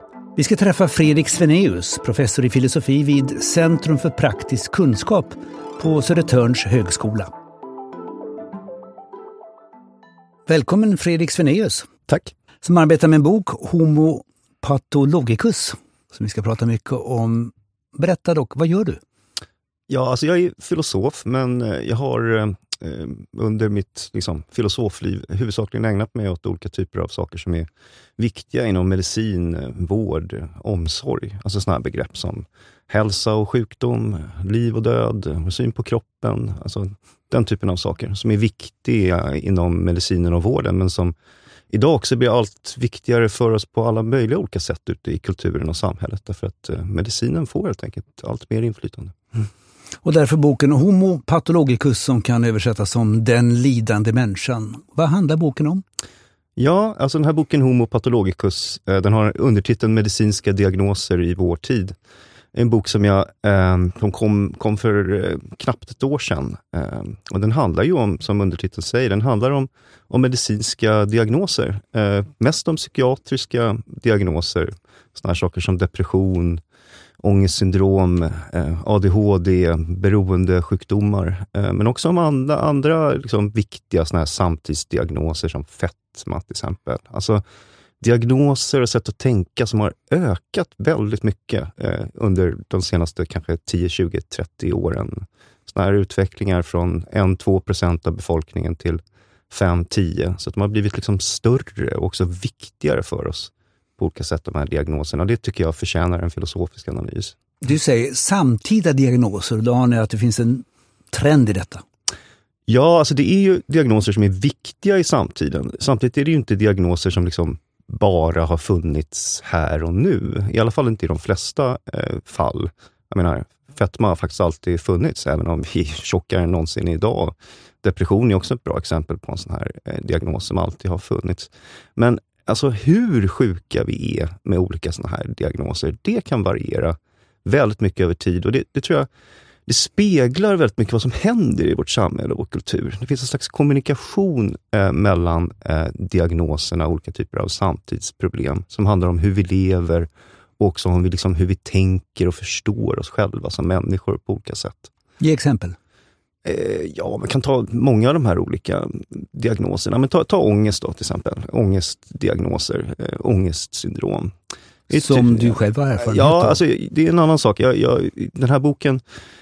Vi ska träffa Fredrik Svenaeus, professor i filosofi vid Centrum för praktisk kunskap på Södertörns högskola. Välkommen Fredrik Svenaeus. Tack. Som arbetar med en bok, Homo patologicus, som vi ska prata mycket om. Berätta dock, vad gör du? Ja, alltså jag är filosof, men eh, jag har eh, eh, under mitt liksom, filosofliv huvudsakligen ägnat mig åt olika typer av saker som är viktiga inom medicin, vård, omsorg. Alltså sådana begrepp som hälsa och sjukdom, liv och död, syn på kroppen. Alltså den typen av saker som är viktiga inom medicinen och vården, men som idag också blir allt viktigare för oss på alla möjliga olika sätt ute i kulturen och samhället. Därför att eh, medicinen får helt enkelt allt mer inflytande. Mm. Och därför boken Homo patologicus som kan översättas som Den lidande människan. Vad handlar boken om? Ja, alltså den här boken Homo patologicus, eh, den har undertiteln Medicinska diagnoser i vår tid. En bok som, jag, eh, som kom, kom för eh, knappt ett år sedan. Eh, och den handlar ju om, som undertiteln säger, den handlar om, om medicinska diagnoser. Eh, mest om psykiatriska diagnoser. Sådana saker som depression, ångestsyndrom, eh, ADHD, beroendesjukdomar. Eh, men också om andra, andra liksom viktiga såna här samtidsdiagnoser som fetma till exempel. Alltså diagnoser och sätt att tänka som har ökat väldigt mycket eh, under de senaste kanske 10, 20, 30 åren. Såna här utvecklingar från 1-2 procent av befolkningen till 5-10. Så att de har blivit liksom större och också viktigare för oss på olika sätt, de här diagnoserna. Det tycker jag förtjänar en filosofisk analys. Du säger samtida diagnoser, då anar jag att det finns en trend i detta. Ja, alltså det är ju diagnoser som är viktiga i samtiden. Samtidigt är det ju inte diagnoser som liksom bara har funnits här och nu. I alla fall inte i de flesta eh, fall. Jag menar, fetma har faktiskt alltid funnits, även om vi är tjockare än någonsin idag. Depression är också ett bra exempel på en sån här eh, diagnos som alltid har funnits. Men alltså hur sjuka vi är med olika såna här diagnoser, det kan variera väldigt mycket över tid och det, det tror jag det speglar väldigt mycket vad som händer i vårt samhälle och vår kultur. Det finns en slags kommunikation eh, mellan eh, diagnoserna, olika typer av samtidsproblem, som handlar om hur vi lever och också om vi, liksom, hur vi tänker och förstår oss själva som människor på olika sätt. Ge exempel. Eh, ja, man kan ta många av de här olika diagnoserna. Men ta, ta ångest då till exempel. Ångestdiagnoser, äh, ångestsyndrom. Som du själv har erfarenhet ja, av? Alltså, det är en annan sak. Jag, jag, den här boken,